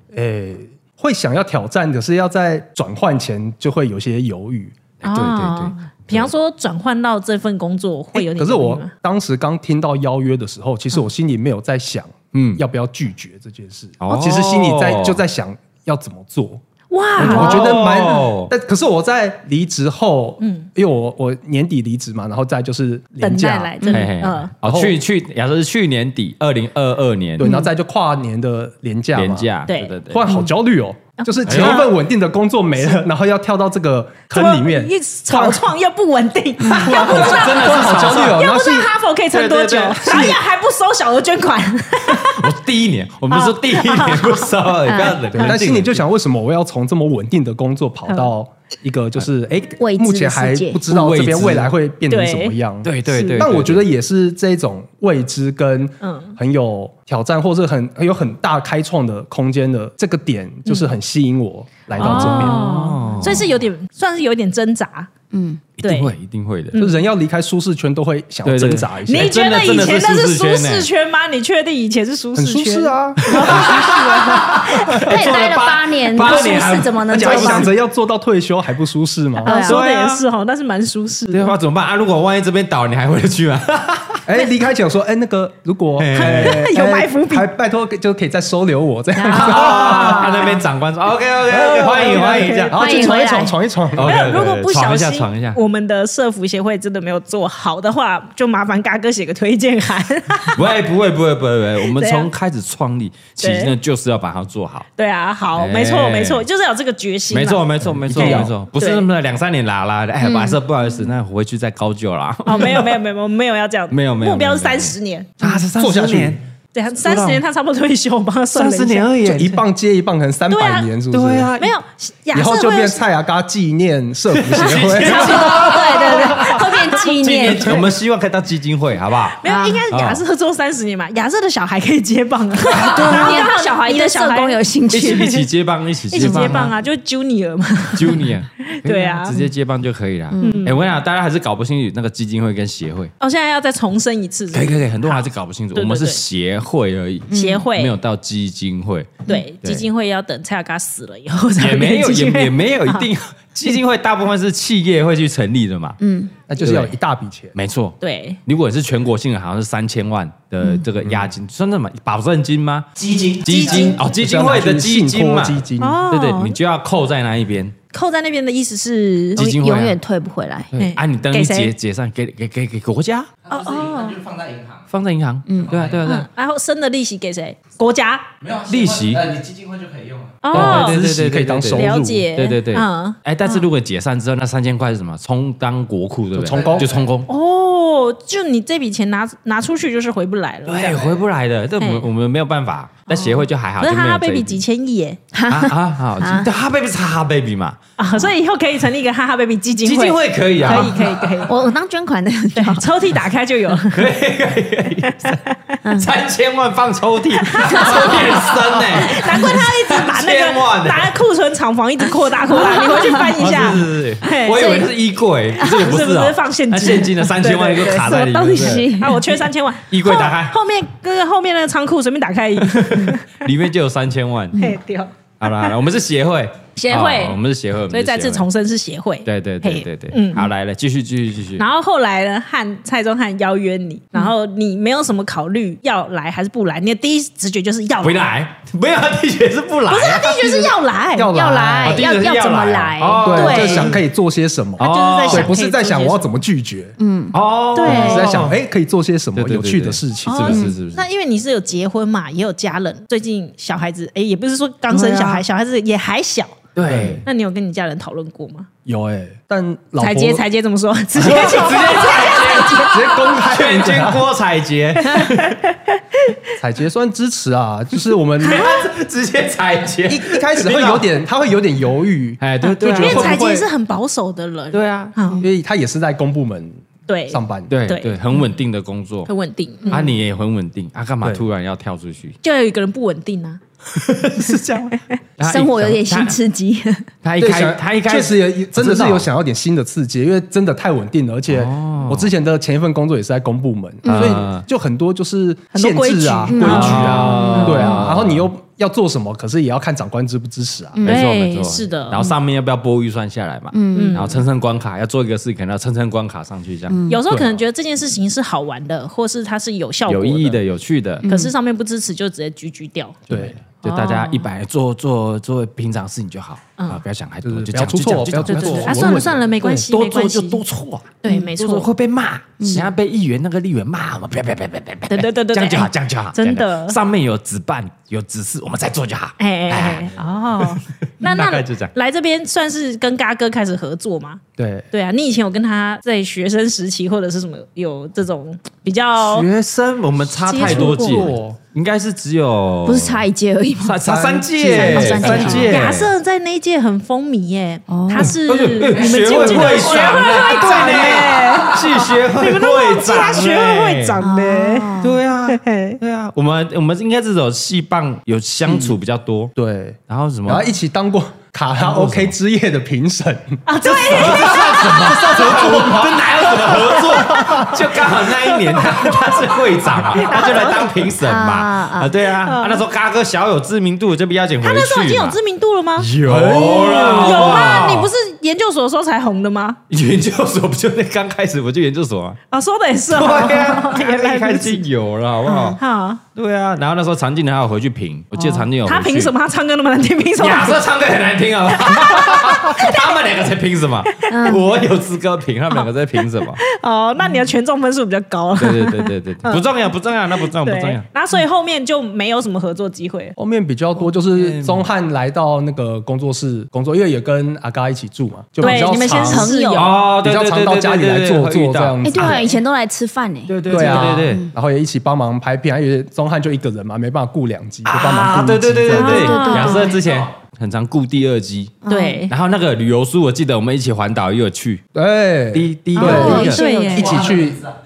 哎会想要挑战，可是要在转换前就会有些犹豫。哎对对对，哦比方说转换到这份工作会有点哎可犹豫吗，是我当时刚听到邀约的时候，其实我心里没有在想，嗯嗯，要不要拒绝这件事。哦其实心里在就在想要怎么做。哇，我觉得蛮哦，但可是我在离职后，嗯，因为我我年底离职嘛，然后再就是年等待假，来这嘿里，嘿，嗯，哦，去去，亚瑟是去年底，二零二二年对，然后再就跨年的年假嗯嘛，年假，对对对哎突对，然好焦虑哦，嗯就是前一份稳定的工作没了，然后要跳到这个坑里面，一草创又不稳定，哇，要不我知道真的是好焦虑哦，然要后不是知道哈佛可以撑多久，对对对然后要还不收小额捐款，我第一年，我们说第一哦年不 收，你不要嗯冷对，但心里就，想，为什么我要从这么稳定的工作跑嗯到一个就是哎未，知的目前还世界不知道这边未来会变成什么嗯样？对对对，但我觉得也是这种未知跟嗯很有挑战，或者很很有很大开创的空间的这个点，就是很吸引我来到这边。哦哦，所以是有点算是有点挣扎，嗯一定对会，一定会嗯的。就人要离开舒适圈都会想要对对挣对扎一下，你觉真的得以真的前是那是舒适舒圈适欸圈吗？你确定以前是舒很适舒圈？适啊， 他也待了八年，八不舒年适怎么能而且做还想吧？着要做到退休还不舒适吗？对啊说的也是哦，但是蛮舒适对的。啊，怎么办啊？如果万一这边倒，你还回得去吗？哎，离开前我说，哎，那个如果嘿 哎有埋伏笔还拜托就可以再收留我这样，哦啊， 他那边长官说 OK OK，欢迎欢迎这样。然后去闯一闯，闯一闯。哦没有，如果不闯小一下心闯一下，我们的社服协会真的没有做好的话，就麻烦嘎哥写个推荐函。不会不会不会不会不会，我们怎样从开始创立起啊对呢，就是要把它做好。对啊，好，哎没错没错，就是要有这个决心。没错，没错没错一定要没错，不是那么两三年拉拉的。哎，马上不好意思，那回去再高就啦。嗯哦，没有没有没有，我们没有要这样，没有没有目标没有没是三有十年，啊，是做下30去年，对啊，三十年他差不多退休吧，三算了一下十年而已就，一棒接一棒，可能三对百啊年，是不是？对啊，没有亚以后瑟就会变有蔡雅嘎纪念社服协会 对对对，后面纪今念年我们希望可以到基金会，好不好？没有，应该是亚瑟做三十年嘛，亚瑟的小孩可以接棒啊，然后你刚好的小孩你的对小社孩工有兴 一起一趣，起接棒，一起一起接棒棒啊，就 Junior 嘛， ，Junior， 嗯对啊嗯直接接棒就可以了。哎，我跟你讲，大家还是搞不清楚那个基金会跟协会，哦，现在要再重申一次，可以可以可以，很多人还是搞不清楚，对对我们是对协会而已，嗯协会没有到基金 会，对对基金会要等蔡雅嘎死了以后才也没有变基也金会也没有一 定，基金会大部分是企业会去成立的嘛，嗯，那 就是要有一大笔钱。没错。对如果是全国性的，好像是三千万的这个押嗯金，算什么保证金吗？基金基金哦，基金会的基信金托嘛，基金，哦，对对，你就要扣在那一边。扣在那边的意思是基金会啊永远退不回来。对哎啊，你等给你谁解解散，给给给给国家啊哦哦，就是放在银行，放在银行，嗯，对啊对啊对啊，然后生的利息给谁？国家没有利息呃，你基金会就可以用了。 哦，对对对孳息对对可以当收入，了解，对对对，嗯嗯，，哎，但是如果解散之后，那三千块是什么？充当国库，对不对？就充公就充公，哦，就你这笔钱拿拿出去就是回不来了。对，回不来的，这我哎们我们没有办法。但协会就还好，可就是没哈有哈这一 baby 笔几千亿耶啊啊好，对哈哈 baby 是哈哈 baby 嘛，啊，所以以后可以成立一个哈哈 baby 基金基金会可以啊，可以可以可以，我我当捐款的很好，抽屉打开就 有了。嗯三千万放抽 屉，抽屉很深呢。难怪他一直把那千万个欸把库存厂房一直扩大 扩大，你回去翻一下啊，是是嘿是，我以为那是衣柜， 这也不不是啊，放现那金，现金的三千万对就对对卡在里面，东对不对西啊，我缺三千万，衣柜打开后后面跟后面那个仓库随便打开， 里面就有三千万。嘿掉。好了好了，我们是协会，协会哦我们是协会，我们是所以再次协会重申是协会，对对对嘿对对，嗯，好来了，继续继续继续。然后后来呢，汉蔡宗汉邀约你，然后你没有什么考虑要来还是不来，你的第一直觉就是要回，来，没有地铁是不来啊，不是他第一觉是要来，要要来哦第一要个是要怎么来？哦对，对就想可以做些什么。他就是在哦对，想，不是在想我要怎么拒绝，嗯哦，对是在想哎可以做些什么对对对有趣的事情，哦是不嗯是是不是那因为你是有结婚嘛，也有家人，最近小孩子，哎，也不是说刚生啊小孩，小孩子也还小，对，那你有跟你家人讨论过吗？有哎，但老婆彩杰，彩杰怎么 说？直接请直接直接公开劝君 郭采洁，彩杰算支持啊，就是 我们直接采洁，一一开始会有点，他会有点犹豫，哎，对对就啊觉因为得会不会彩杰是很保守的人，对啊，嗯，因为他也是在公部门对，上班，对对对，很稳定的工作很，稳定，嗯啊，你也很稳定，啊，干嘛对突然要跳出去？就有一个人不稳定啊，是这样。他一生活有点新他刺激，他一对，开想他一开确实也真的是我有知道想要点新的刺激，因为真的太稳定了，而且我之前的前一份工作也是在公部门，嗯所以就很多就是很多限制啊、规规矩矩嗯啊，对啊哦，然后你又要做什么，可是也要看长官支不支持啊。没错对没错，是的然后上面要不要拨预算下来嘛？嗯，然后蹭蹭关卡，要做一个事，可能要蹭蹭关卡上去，这嗯样有时啊候可能觉得这件事情是好玩的，或是它是有效果有意义的、有趣的。可是上面不支持就直接拒拒掉。对，就大家一百做做做平常事情就好嗯啊，不要想太多，就是就不这要样就这样出错，不就要这出样错对对对啊算了算了没关系对没多关做系就多错，啊对，没多做错嗯会，被骂，想要被议员那个立委骂我们，不要不要不要不要不要不要，对对对对对这样就好，哎这样就好，真的这样就好上面有指办有指示，我们再做就好。哎哎哎，哦，那那大概就这样来这边算是跟嘎哥开始合作吗？对，对啊，你以前有跟他在学生时期或者是什么有这种比较学生我们差太多届接触过，应该是只有不是差一届而已吗？差差三三届届三届，亚瑟在那一届很风靡耶，他是哎你们哎记学不会记会得长哎，是学会会学会会长耶？记他长，学会会长呢？对啊，对啊，我们我们应该这种戏棒有相处比较多，对，然后什然么后一起当过卡拉 OK 之夜的评审，啊，对， 这哪有什么合作？就刚好那一 年他他是会长嘛，他就来当评审嘛。啊啊啊，对啊，啊那时候嘎哥小有知名度，就被邀请回去他嘛。那时候已经有知名度了吗？有啦，有吗？你不是研究所的时候才红的吗？研究所不 就那刚开始我就研究所 啊？啊，说的也是哦，对啊，原来一开如始此。就有了，好不好？好，对啊，然后那时候常静还有回去评，我记得常静有他凭什么？么？他唱歌那么难听，凭什亚么？瑟唱歌很难听 啊，他们两个在凭什么？嗯我有资格评，他们两个在凭什么？ 哦，那你的权重分数比较高 了。对对对对对，对嗯不重要不重要，那不重要不重要对。，那所以后面就没有什么合作机会了。后面比较多就是钟汉来到那个工作室工作，因为也跟阿嘎一起住嘛，就比对，较你们先常是常室友，哦，比对较对常对到对家里对来对坐会遇坐这到样哎，子对。啊，以前都来吃饭呢。对对对啊，对对对。然后也一起帮忙拍片，啊因为钟汉就一个人嘛，没办法顾两集，就帮忙啊，顾对一集对对这对样对，对亚瑟之前很常顾第二季，对，然后那个旅游书我记得我们一起环岛也有去，对第第一哦个第一个对耶一起去